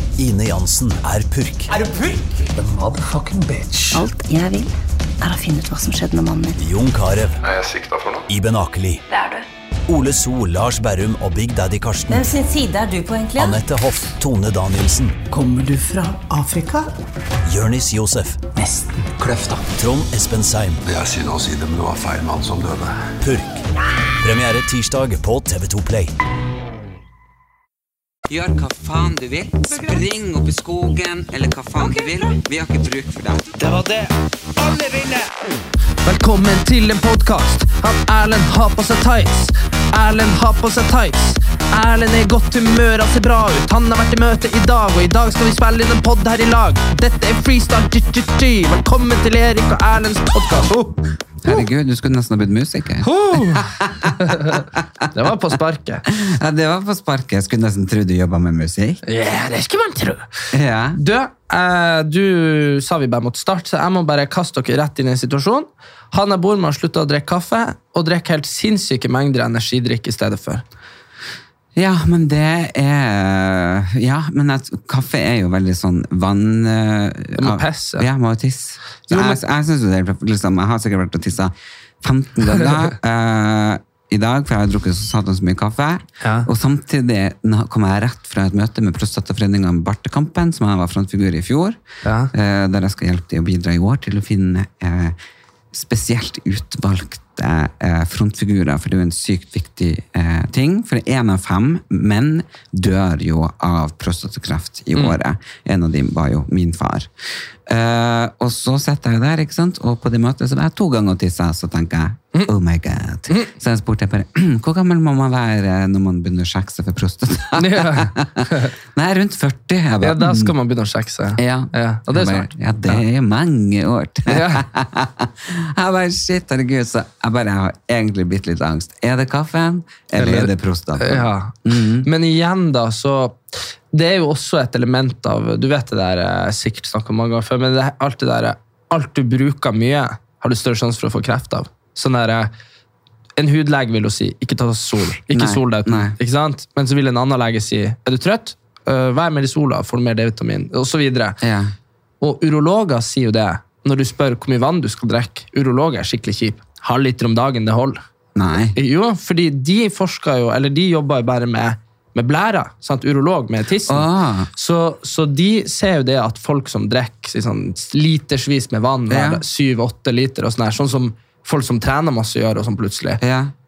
Ine Jansen er purk. Er du purk? Alt jeg vil, er å finne ut hva som skjedde med mannen min. Jon Carew, Er jeg sikta for noe? Iben Akeli, Det er du. Ole So, Lars Berrum og Big Daddy Karsten. Hvem sin side er du på, egentlig? ja? Anette Hoff, Tone Danielsen, Kommer du fra Afrika? Jørnis Josef, Nesten. Kløfta. Trond Espen Seim, Det er side om side, men det var feil mann som døde. Purk. Premiere tirsdag på TV2 Play. Gjør hva faen du vil. Spring opp i skogen, eller hva faen du vil. Vi har ikke bruk for deg. Det var det alle ville! Velkommen til en podkast. Han Erlend har på seg tights. Erlend har på seg tights. Erlend er i godt humør, han ser bra ut. Han har vært i møte i dag, og i dag skal vi spille inn en pod her i lag. Dette er Freestyle GGG. Velkommen til Erik og Erlends podkast. Oh. Herregud, du skulle nesten ha blitt musiker. Oh. det var på sparket. Ja, det var på sparket. Jeg skulle nesten tro du jobba med musikk. Ja, det skulle man tro. Ja. Du, eh, du sa vi bare måtte starte, så jeg må bare kaste dere rett inn i en situasjon. Han jeg bor med, har slutta å drikke kaffe og drikker helt sinnssyke mengder energidrikk i stedet for. Ja, men det er Ja, men at kaffe er jo veldig sånn vann... Det må pisse. Ja, må tisse. Så Jo, men- jeg, jeg synes jo det er liksom, Jeg har sikkert vært og tissa 15 ganger eh, i dag, for jeg har drukket så satan så mye kaffe. Ja. Og samtidig nå kom jeg rett fra et møte med Prostataforeningen Bartekampen, som jeg var frontfigur i fjor, Ja. eh, der jeg skal hjelpe til å bidra i år til å finne eh, spesielt utvalgte eh, frontfigurer, for det er jo en sykt viktig eh, ting. For én av fem menn dør jo av prostatakreft i året. En av dem var jo min far. Eh, og så sitter jeg der, ikke sant? og på det møtet så var jeg to ganger og tissa, så tenker Mm. jeg oh my god. Så jeg spurte jeg bare hvor gammel må man være eh, når man begynner å sjekke seg for prostata? Ja. Nei, rundt 40. Jeg bare, Ja, da skal man begynne å sjekke seg. Mm. ja. Og det er Jeg bare, smart. Ja, det er mange år til. Ja. jeg bare, shit, herregud, så jeg bare jeg har egentlig blitt litt angst. Er det kaffen, eller, Eller- er det prostata? Ja. Mm. Men igjen, da, så Det er jo også et element av Du vet det der eh, sikkert snakket om mange ganger før, men det, er alt det der eh, Alt du bruker mye, har du større sjanse for å få kreft av. Sånn der, eh, En hudlege vil jo si 'ikke ta sol'. Ikke Nei, sol deg. nei. Ikke sant? Men så vil en annen lege si 'er du trøtt'? Eh, Vær mer i sola, får du mer D-vitamin, osv. Ja. Og urologer sier jo det når du spør hvor mye vann du skal drikke. Urologer er skikkelig kjip. Halvliter om dagen, det holder. Nei. Jo, fordi de forsker jo, eller de jobber jo bare med, med blæra. Sant? Urolog med tissen. Ah. Så, så de ser jo det at folk som drikker si sånn, litersvis med vann, Ja. hver- syv-åtte liter, og sånn, her, sånn som folk som trener masse gjør, og sånn plutselig, Ja.